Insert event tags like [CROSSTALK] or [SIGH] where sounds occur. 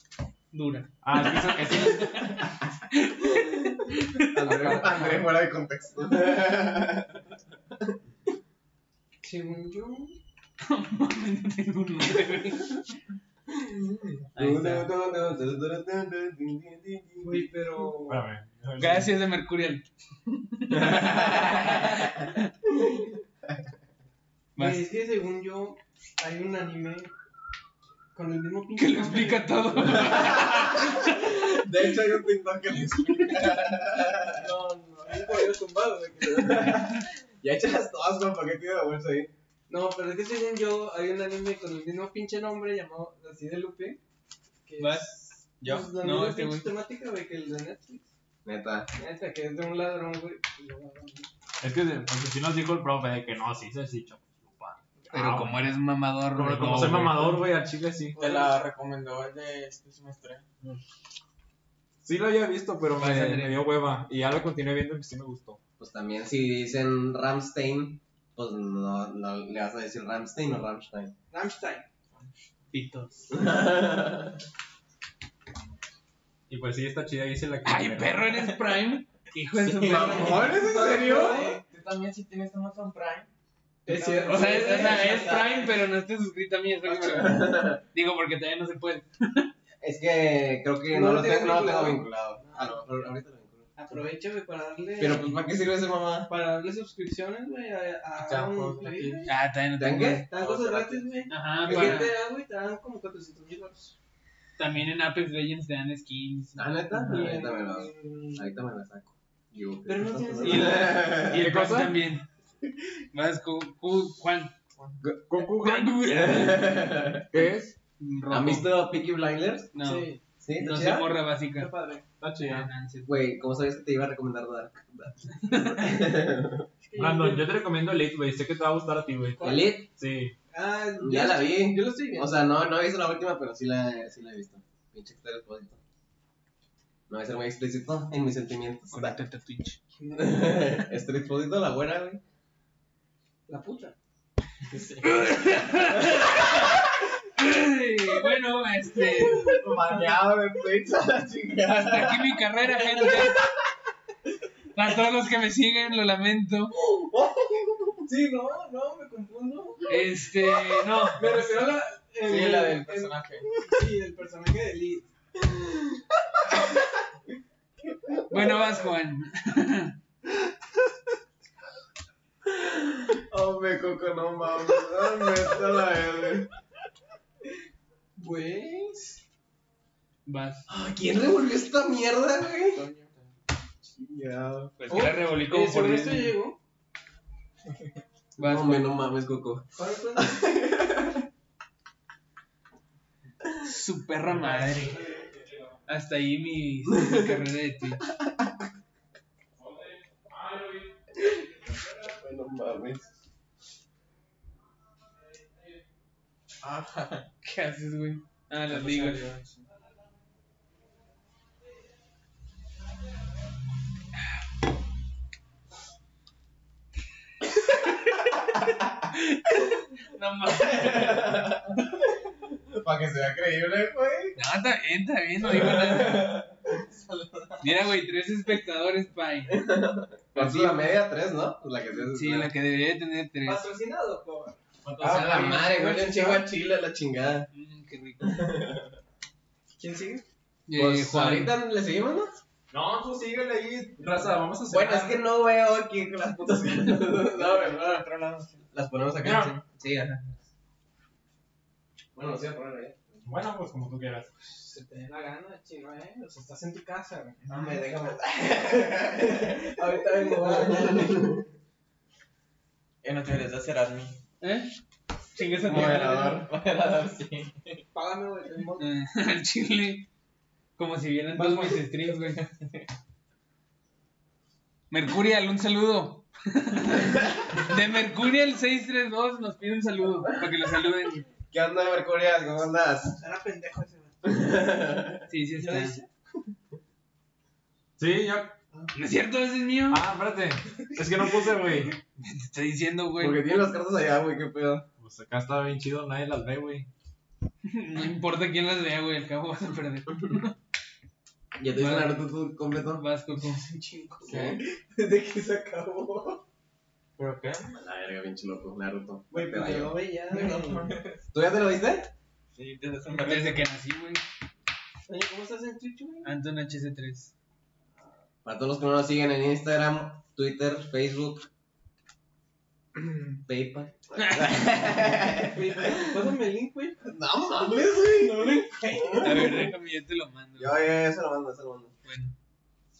Dura. [LAUGHS] Ah, es que esa- esa es André, André fuera de contexto. Según yo. No tengo un nombre, [LAUGHS] güey. Ahí está. Güey, pero. Espérame. Gracias de [LAUGHS] Mercurial. Vas. Güey, es que según yo, hay un anime con el mismo pinche. Que lo nombre. explica todo. De hecho, hay un TikTok que le No, no, es el cabello tumbado, güey. Ya échalas todas, güey, ¿para qué tiene la bolsa ahí? No, pero es que según yo, hay un anime con el mismo pinche nombre llamado así de Lupe. Que Vas. es- ¿Yo? pues, la No, misma este pinche güey. temática, güey, que el de Netflix. Neta. Neta, que es de un ladrón, güey. y lo agarran. Es que si nos dijo el profe de que no, sí, se dicho. Lupin. Ah, Pero como eres mamador, Como, güey, como no, soy güey. mamador, güey, al chile sí. Te la recomendó el de este semestre. Sí lo había visto, pero me, Vas, André. me dio hueva. Y ya lo continué viendo y sí me gustó. Pues también si dicen Ramstein, pues no, no le vas a decir Ramstein o Ramstein. Rammstein. Pitos. Y pues sí, está chida. Hice la que. Ay, perro, eres Prime. Hijo de su Sí, madre. mamón, ¿es en serio? Eh, Tú también, si tienes Amazon Prime. Es O sea, es, o sea, es Prime, pero no esté suscrito a mí. es lo que [LAUGHS] me- Digo, porque todavía no se puede. Es que creo que no, No lo lo tienes tengo, no lo tengo vinculado. vinculado. A lo mejor ahorita lo vinculo. Aprovecha, güey, para darle. Pero pues, Ah, ¿para qué sirve ese mamá? Para darle suscripciones, güey, a, a Ya, Amazon pues, Play, aquí. güey. Ah, todavía no ¿Tengo tengo. qué? Te dan cosas gratis, güey. Ah, Ajá, ¿Qué para- te da, güey? Te dan como 400 mil dólares. También en Apex Legends te dan skins. Ah, neta. Y- mm, Ahorita me lo, ahorita me lo saco. Digo, ¿qué Pero no estás tienes- hablando? Y, [LAUGHS] la- y el ¿Qué Pep cosa? también. [LAUGHS] Vas con con Juan. ¿Con Kugan? [LAUGHS] ¿Han ¿Qué es? Rojo. visto Peaky Blinders? No, Sí, Sí, no ¿Está soy chida? morra está básica. padre. Está chida. Ah, sí. Güey, ¿cómo sabías que te iba a recomendar Dark? Es que Brandon, yo te recomiendo Elite, güey. Sé que te va a gustar a ti, güey. ¿Cuál? Elite, Sí. Ah, ya yo- la vi. Yo lo estoy viendo. O sea, no, no he visto la última, pero sí la, sí la he visto. Pinche Esther Espósito. No voy a ser muy explícito en mis sentimientos. [LAUGHS] Conéctate a Twitch. Este explícito la buena, güey. La puta. bueno, este. Baneado de Twitch a la chingada. [LAUGHS] Hasta aquí mi carrera, gente. Para todos los que me siguen, lo lamento. [LAUGHS] Sí, no, no, me confundo. [LAUGHS] Este, no. Me refiero a la. Sí, la del personaje. Sí, del personaje de Liz. Bueno, vas, Juan. Oh, me coco, no mames. Ah, Neta la L. Pues. Vas. Ah, ¿Quién revolvió esta mierda, güey? Chingado. Pues que la revolví eh, sobre esto [LAUGHS] llegó. Vas, No, me no mames, Coco. Ahora cuenta. Juan. Su perra madre. Hasta ahí mi, mi carrera de Twitch. No mames. ¿Qué haces, güey? Ah, las ligas. [LAUGHS] No mames. Para que sea creíble, güey. No, está bien, está bien, no digo nada. Mira, güey, tres espectadores, pay. ¿Cuánto es Pues la media? Tres, ¿no? Pues la que se Sí, la que debería de tener tres. Patrocinado por. Ah, la madre, huele un chingo a chile, la chingada. Mm, qué rico. ¿Quién sigue? Eh, pues Juan. ahorita le seguimos, ¿no? No, tú síguele ahí. Raza, vamos a hacer. Bueno, es que no veo aquí las putas. [LAUGHS] no, mejor Otro lado. las ponemos acá. No. sí. Sí, ajá. Bueno, los voy a poner ahí. Bueno, pues como tú quieras. Se te dé la gana, chino, eh. O sea, estás en tu casa, güey. No me déjame. Ahorita vengo, va. Eh, no te deberías de [LAUGHS] hacer admin. ¿Eh? Chingues a tu Moderador. Moderador, sí. Págame, güey. te digo. madre. Eh, [LAUGHS] Al chile. Como si vieran todos mis streams, güey. [LAUGHS] Mercurial, un saludo. [LAUGHS] De Mercurial 632 nos pide un saludo. Para que lo saluden. ¿Qué onda, Mercurial? ¿Cómo andas? Era pendejo ese, güey. Sí, sí, está. Sí, ya. ¿No es cierto? ¿Ese es mío? Ah, espérate. Es que no puse, güey. Te estoy diciendo, güey. Porque tienen las cartas allá, güey, qué pedo. Pues acá está bien chido, nadie las ve, güey. No importa quién las vea, güey, al cabo vas a perder. ¿Ya te hizo Naruto tú completo? Vas, Coco. Un chingo. ¿Qué? Desde que se acabó. ¿Pero qué? La verga, pinche loco, Naruto. Güey, Te pero valió. yo veía. ¿Tú ya te lo viste? Sí, te haces un Desde que nací, güey. Oye, ¿cómo estás en Twitch, güey? Anton [LAUGHS] HC3. Para todos los que no nos siguen en Instagram, Twitter, Facebook, [CLEARS THROAT] PayPal. Güey, Pásame el link, güey. No mames, güey. No le A ver, déjame, yo te lo mando. Yo, yo, yo se lo mando, se lo mando. Bueno.